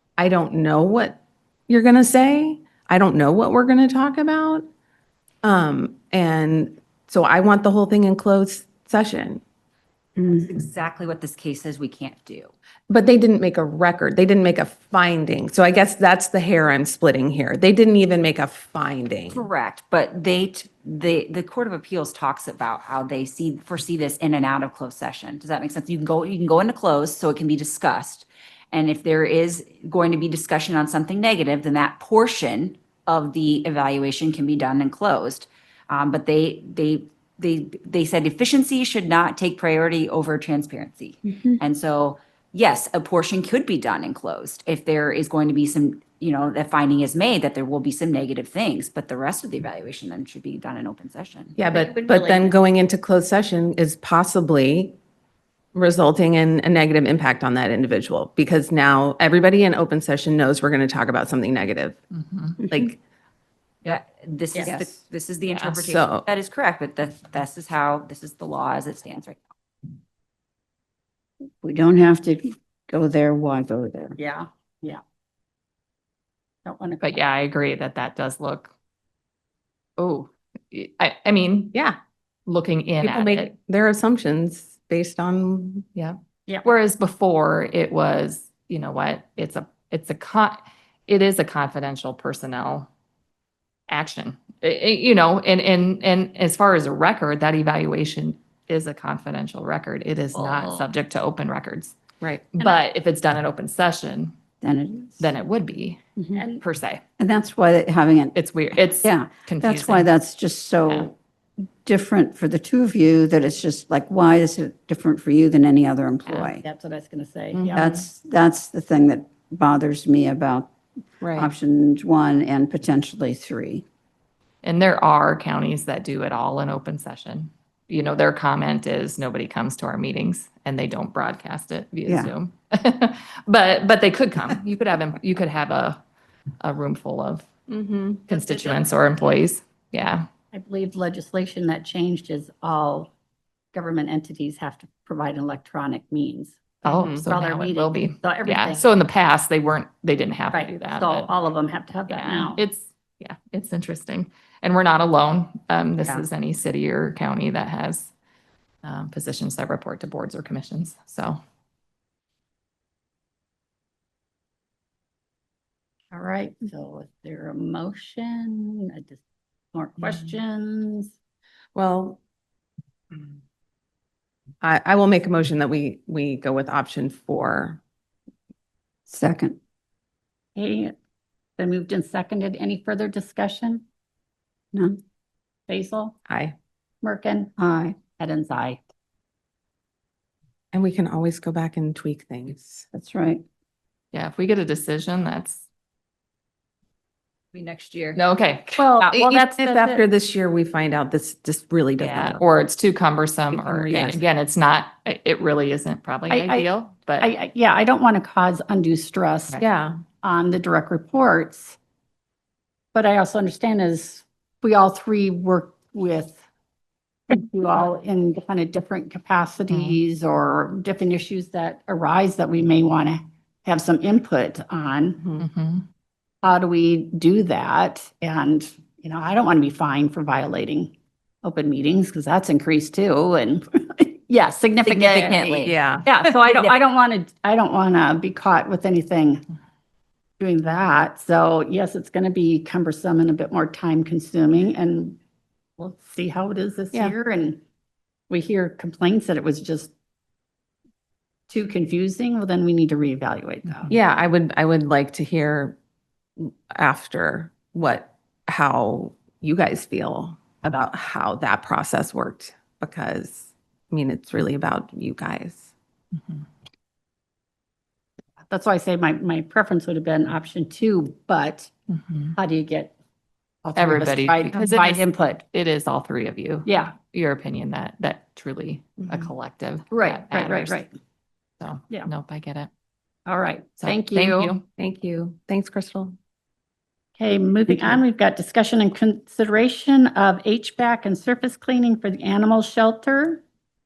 I don't know what you're going to say. I don't know what we're going to talk about. Um, and so I want the whole thing in closed session. That's exactly what this case says we can't do. But they didn't make a record. They didn't make a finding. So I guess that's the hair I'm splitting here. They didn't even make a finding. Correct, but they, t- the, the Court of Appeals talks about how they see, foresee this in and out of closed session. Does that make sense? You can go, you can go into closed, so it can be discussed. And if there is going to be discussion on something negative, then that portion of the evaluation can be done and closed. Um, but they, they, they, they said efficiency should not take priority over transparency. And so, yes, a portion could be done and closed if there is going to be some, you know, that finding is made that there will be some negative things, but the rest of the evaluation then should be done in open session. Yeah, but, but then going into closed session is possibly resulting in a negative impact on that individual because now everybody in open session knows we're going to talk about something negative. Mm-hmm. Like, Yeah. This is, the Yes. this is the interpretation. so- That is correct, but that, this is how, this is the law as it stands right We don't have to go there, why go there? Yeah, Don't want to. but yeah, I agree that that does look. Oh, I, I mean, yeah, looking in people at make it. their assumptions based on, Whereas before it was, you know what, it's a, it's a con, it is a confidential personnel action. I- I- you know, and, and, and as far as a record, that evaluation is a confidential record. It is Oh. not subject to open records. right. But if it's done in open session, Then it is. then it would be Mhm. And per se. And that's why that having it, It's weird. It's yeah, confusing. that's why that's just Yeah. so different for the two of you, that it's just like, why is it different for you than any other employee? That's what I was going to say. Mhm. Yeah. That's, that's the thing that bothers me about Right. options one and potentially three. And there are counties that do it all in open session. You know, their comment is nobody comes to our meetings and they don't broadcast it via Yeah. Zoom. But, but they could come. You could have, em- you could have a, a room full of Mm-hmm. constituents or employees. Yeah. I believe legislation that changed is all government entities have to provide electronic means. Oh, Mhm. so Mm-hmm. While they're now it will be. So Yeah. everything. So in the past, they weren't, they didn't have to do Right. that. So but- all of them have to have that Yeah, now. it's, yeah, it's interesting. And we're not alone. Um, this Yeah. is any city or county that has um, positions that report to boards or commissions. So All right. So is there a motion? I just- More Mm. questions? Well, I, I will make a motion that we, we go with option four. Second, Hey, been moved and seconded. Any further discussion? no, Basil, Aye. Merkin, aye. Edens, aye. And we can always go back and tweak things. That's right. Yeah, if we get a decision, that's, now. Next year. no, okay. Well, Uh, if that's- if that's it. after this year, we find out this just really Yeah, doesn't. work. or it's too cumbersome, or Cumbersome, yes. again, it's not, it it really isn't probably I- I- ideal, I, but I- yeah, I don't want to cause undue stress Right. Yeah, on the direct reports. But I also understand is we all three work with you all in kind of different capacities or different issues that arise that we may want to have some input on. Mhm. Mhm. How do we do that? And, you know, I don't want to be fined for violating open meetings because that's increased too. And yeah, significant. Significantly. yeah. Yeah, so I don't, I don't want to, I don't want to be caught with anything doing that. So yes, it's going to be cumbersome and a bit more time consuming and we'll see how it is this Yeah. year. And we hear complaints that it was just too confusing. Well, then we need to reevaluate though. Yeah, I would, I would like to hear after what, how you guys feel about how that process worked, because, I mean, it's really about you guys. Mhm. That's why I say my, my preference would have been option two, but Mhm. how do you get all three of us Everybody, to provide- because it Provide is- input. it is all three of you, Yeah, Mm-hmm. your opinion that, that truly a Mhm. collective. right, that right, right, matters. right. So, Yeah. nope, I get it. All right. So, Thank you. Thank you. Thanks, Crystal. Okay, moving on, we've got discussion and consideration of HVAC and surface cleaning for the animal shelter